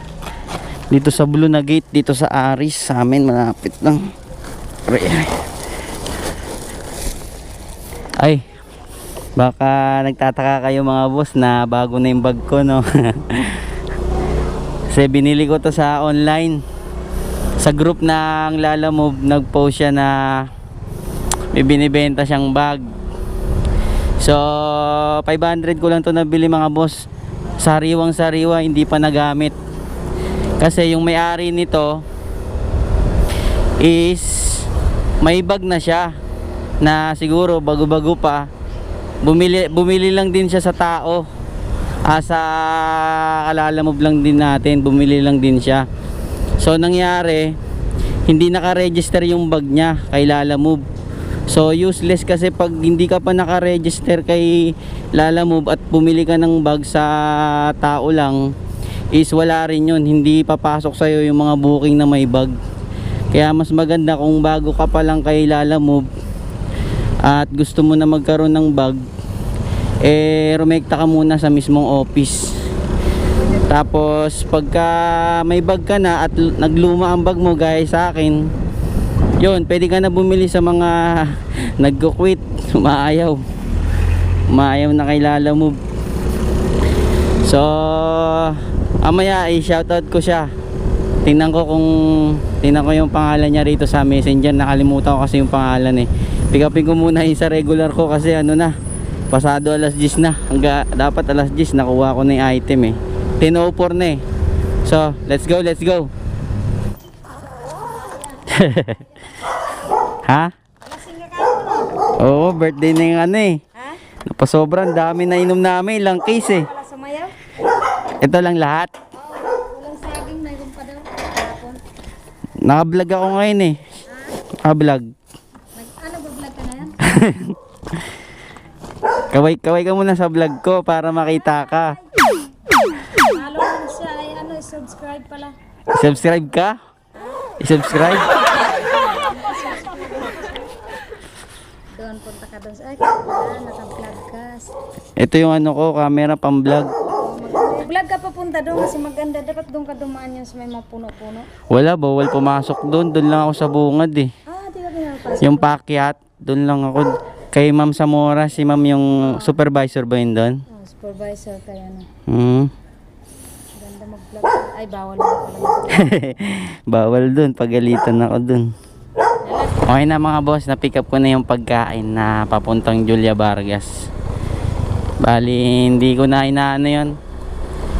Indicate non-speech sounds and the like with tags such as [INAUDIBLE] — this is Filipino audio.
Dito sa Blue na Gate, dito sa Aris, sa amin malapit lang. Ay, baka nagtataka kayo mga boss na bago na yung bag ko, no? [LAUGHS] Kasi binili ko to sa online. Sa group ng Lala Move, nag-post siya na may binibenta siyang bag. So, 500 ko lang to nabili mga boss. Sariwang sariwa, hindi pa nagamit. Kasi yung may-ari nito is may bag na siya na siguro bago-bago pa. Bumili bumili lang din siya sa tao. Ah, sa kalalamove lang din natin, bumili lang din siya. So nangyari, hindi naka-register yung bag niya kay Lalamove. So useless kasi pag hindi ka pa naka-register kay Lalamove at bumili ka ng bag sa tao lang, is wala rin yun. Hindi papasok sa'yo yung mga booking na may bag. Kaya mas maganda kung bago ka pa lang kay Lalamove at gusto mo na magkaroon ng bag, eh rumekta ka muna sa mismong office. Tapos pagka may bag ka na at nagluma ang bag mo guys sa akin, yun, pwede ka na bumili sa mga [LAUGHS] nagko-quit, umaayaw. Umaayaw na kay Lalamove. So, amaya i-shoutout ko siya. Tingnan ko kung tingnan ko yung pangalan niya rito sa Messenger. Nakalimutan ko kasi yung pangalan eh. Pick upin ko muna yung sa regular ko kasi ano na, pasado alas 10 na. Hangga, dapat alas 10 nakuha ko na yung item eh. 10.04 na eh. So, let's go, let's go. [LAUGHS] ha? Oo, birthday na yung ano eh. Ha? Napasobrang dami na inom namin, ilang case eh. Ito lang lahat. Walang saging, mayroon pa daw. Naka-vlog ako ngayon eh. Naka-vlog. Ano ba vlog ka na yan? [LAUGHS] Kaway, kaway ka muna sa vlog ko para makita ka. Malo lang siya ay ano, subscribe pala. Subscribe ka? I-subscribe? [LAUGHS] Doon, punta ka doon sa, ay, wala, naka-vlog ka. Ito yung ano ko, camera pang vlog. Papunta doon kasi maganda. Dapat doon ka dumaan yun sa may mga puno-puno. Wala, bawal pumasok doon. Doon lang ako sa bungad eh. Ah, di ka pinapasok. Yung pakyat, doon lang ako. Kay Ma'am Zamora, si Ma'am yung supervisor ba yun doon? Oh, supervisor kaya na. Hmm. Ganda mag-vlog. Ay, bawal na pala. [LAUGHS] Bawal doon, pagalitan ako doon. Okay na mga boss, na-pick up ko na yung pagkain na papuntang Julia Vargas. Bali, hindi ko na inaano yun.